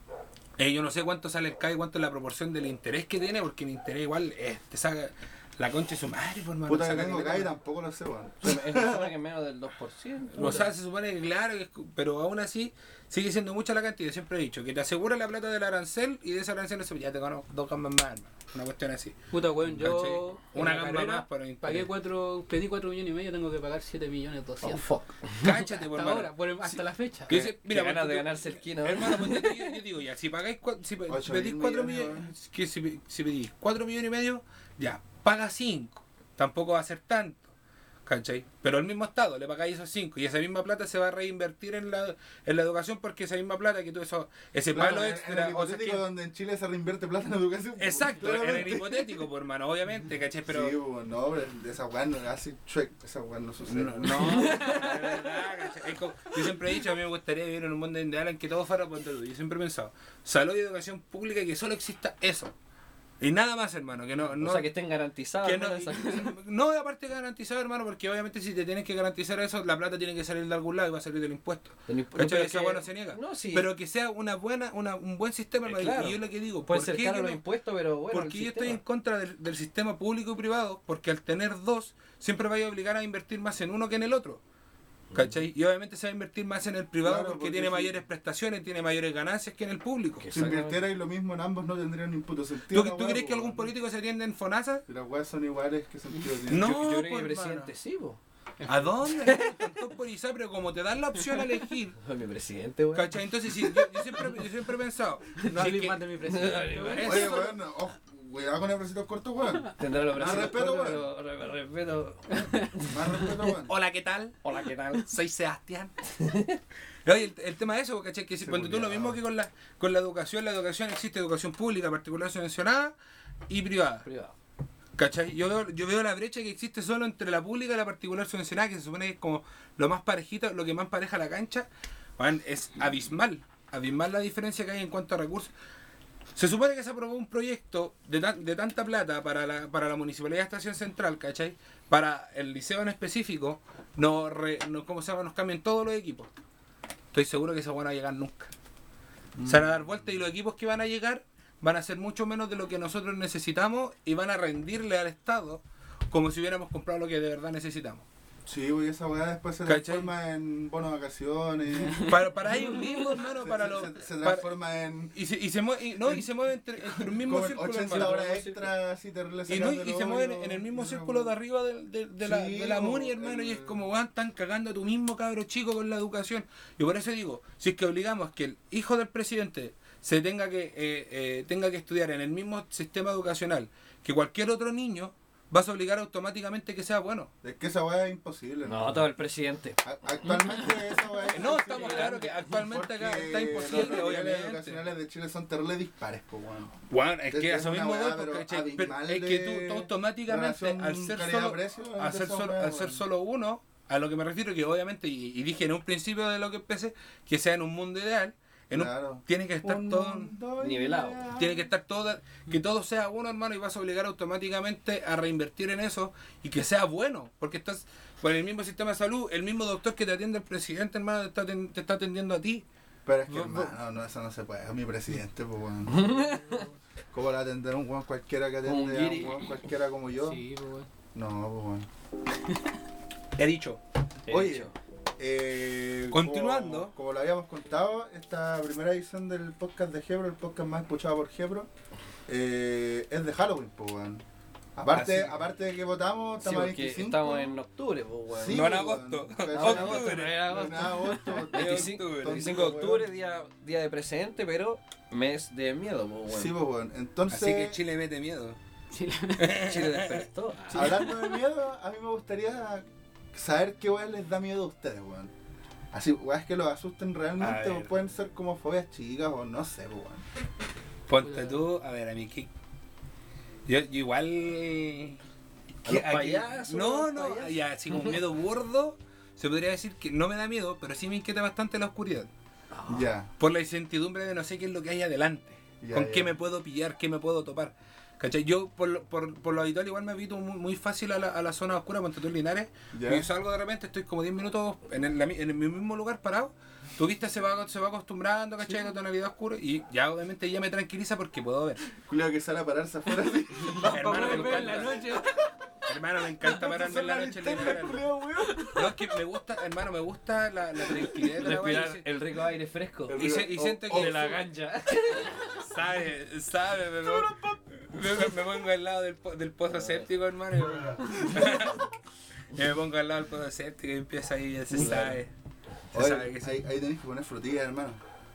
eh, yo no sé cuánto sale el CAI, cuánto es la proporción del interés que tiene, porque el interés igual eh, te saca la concha de su madre, por mano. Puta que tengo acá y tampoco lo sé, weón. Se supone que es menos del 2%. O sea, se supone que claro, que es cu- pero aún así sigue siendo mucha la cantidad. Siempre he dicho que te asegura la plata del arancel y de ese arancel no se ya te conozco dos gambas más, hermano. Una cuestión así. Puta, weón, yo. Una gamba más para interés. Pagué cuatro, pedí 4 millones y medio, tengo que pagar 7 millones Oh, 200. fuck. Cáchate, por hasta ahora, por el- hasta la fecha. Dice, Mira, ganas de ganarse el. Hermano, tú, yo, yo digo ya, si pagáis si, pedís mil 4 millones, millones, que si, pe- si pedís 4 millones y medio, ya, paga 5. Tampoco va a ser tanto. ¿Cachai? Pero al mismo estado le pagáis esos 5 y esa misma plata se va a reinvertir en la, en la educación porque esa misma plata que tú eso, ese Claro, palo en- extra. En el o sea, hipotético donde en Chile se reinvierte plata en educación. pues, exacto, en el hipotético, por hermano, obviamente, ¿cachai? Pero. Sí, weón, no, pero esa weá no así, chuec, esa weá no sucede. No, no, verdad, ¿cachai? Es como- yo siempre he dicho, a mí me gustaría vivir en un mundo ideal en que todo fuera por todo. Yo siempre he pensado, salud y educación pública y que solo exista eso. Y nada más, hermano, que no... no o sea, que estén garantizados. que ¿no? no, aparte garantizado, hermano, porque obviamente si te tienes que garantizar eso, la plata tiene que salir de algún lado y va a salir del impuesto. del impu- ¿Cachai? pero Esa que- weá no se niega. No, sí. Pero que sea una buena, una, un buen sistema, Eh, claro. Y yo lo que digo, Pueden ¿por ser qué caros yo los no- impuestos, pero bueno. porque yo estoy en contra del, del sistema público y privado, porque al tener dos, siempre vaya a obligar a invertir más en uno que en el otro. ¿Cachai? Y obviamente se va a invertir más en el privado Claro, porque, porque tiene sí. mayores prestaciones, tiene mayores ganancias que en el público. Que Si invirtierais lo mismo en ambos no tendrían ni puto sentido. ¿Tú, tú crees que algún político se atiende en FONASA? Si las weas son iguales, ¿qué sentido tiene? No, Yo, yo creo que pues, mi presidente sí, po. ¿A dónde? Por Isa, pero como te dan la opción a elegir, Mi presidente, weón. ¿cachai? Entonces, sí, yo, yo siempre, yo siempre he pensado, no, Chile que- más de mi presidente. Oye, weón, ojo, cuidado con el bracito corto, weón. Tendrá los Más brazos respeto, cortos, weón. pero re- respeto. Más respeto, weón. Hola, ¿qué tal? Hola, ¿qué tal? Soy Sebastián. El, el tema de eso, ¿cachai? Que si, cuando tú lo mismo que con la, con la educación, la educación existe educación pública, particular subvencionada y privada. Privado. ¿Cachai? Yo veo, yo veo la brecha que existe solo entre la pública y la particular subvencionada, que se supone que es como lo más parejito, lo que más pareja la cancha. Weón, es abismal. Abismal la diferencia que hay en cuanto a recursos. Se supone que se aprobó un proyecto de, tan- de tanta plata para la, para la Municipalidad de Estación Central, ¿cachai? Para el liceo en específico, no, re- no ¿cómo se llama? Nos cambien todos los equipos. Estoy seguro que esa van a llegar nunca. Se van a dar vuelta y los equipos que van a llegar van a ser mucho menos de lo que nosotros necesitamos y van a rendirle al Estado como si hubiéramos comprado lo que de verdad necesitamos. Sí, güey, esa weá después se ¿Cachai? transforma en bonos de vacaciones. Para, para ellos mismos, hermano, para los... se- se para- transforma en. y se, y se mueve, y- no, y se mueve entre, entre un mismo círculo, 80 hermano. horas extra, así te le Y, no, se mueven en el mismo círculo de arriba de, de- de la, de la MUNI, hermano, y es el- como, weón, están cagando a tu mismo cabro chico con la educación. Y por eso digo, si es que obligamos que el hijo del presidente se tenga que, eh, eh, tenga que estudiar en el mismo sistema educacional que cualquier otro niño, vas a obligar automáticamente que sea bueno. Es que esa weá es imposible. No, todo el presidente. A- Actualmente esa weá es No, estamos claros que actualmente acá está imposible, Los niveles obviamente. educacionales de Chile son terribles dispares, pues, weón. Bueno, es Es- que eso mismo weá, voy, pero es que tú, tú automáticamente, al ser, solo, calidad-precio al, ser solo, weá, al ser solo uno, a lo que me refiero, que obviamente, y, y dije en un principio de lo que empecé, que sea en un mundo ideal, en un- Claro. tiene que estar Un todo... nivelado. Tiene que estar todo, que todo sea uno, hermano, y vas a obligar automáticamente a reinvertir en eso y que sea bueno, porque estás por el mismo sistema de salud, el mismo doctor que te atiende el presidente, hermano, te está, aten- te está atendiendo a ti. Pero es que, No, no. hermano, no, eso no se puede. Es mi presidente, pues, weón. ¿Cómo le va a atender a un weón cualquiera que atiende a un weón cualquiera como yo? Sí, pues. No, pues, weón. He dicho. He Oye, dicho. Eh, Continuando. Como, como lo habíamos contado, esta primera edición del podcast de Hebro, el podcast más escuchado por Hebro, eh, es de Halloween, pues. Aparte, Ah, sí. aparte de que votamos, Sí, estamos porque 25. estamos en octubre, pues, weón. Sí, No en agosto. No, en agosto, Octubre. no era agosto. En agosto. 25, octubre. 25 de octubre, día, día de presente, pero mes de miedo, pues, weón. Sí, pues, weón. Entonces, Así que Chile mete miedo. Chile. Chile despertó. Hablando de miedo, a mí me gustaría saber qué weón les da miedo a ustedes, weón. Así, weas que los asusten realmente, o pueden ser como fobias chicas, o no sé, pues, weón. Ponte tú, a ver, a mí que. Yo, yo igual. ¿A los payasos, No, no, payasos? ya, así con miedo burdo. Se podría decir que no me da miedo, pero sí me inquieta bastante la oscuridad. Ya. Por la incertidumbre de no sé qué es lo que hay adelante. Ya, con ya. qué me puedo pillar, qué me puedo topar. ¿Cachai? Yo, por, lo- por, por lo habitual, igual me evito muy, muy fácil a la, a la zona oscura, Ponte tú en Linares. Y salgo de repente, estoy como 10 minutos en el, la mi- en el mismo lugar parado. Tu vista se va, se va acostumbrando, ¿cachai? A la tonalidad oscura. Y ya, obviamente, ya me tranquiliza porque puedo ver. Cuidado que sale a pararse afuera. así. Hermano, me ver en la encanta. noche. Hermano, me encanta pararme en la noche en Linares. No, es que me gusta, hermano, me gusta la, la tranquilidad de la Respirar wea, y el rico aire fresco. Y, se- y siento Oh, que de la gancha. Sabe, sabe, me, me pongo al lado del, po- del pozo séptico, hermano. Y me pongo al lado del pozo séptico y empieza ahí, ya se sabe. Se Oye, sabe que sí. ahí, ahí tenés que poner frutillas, hermano.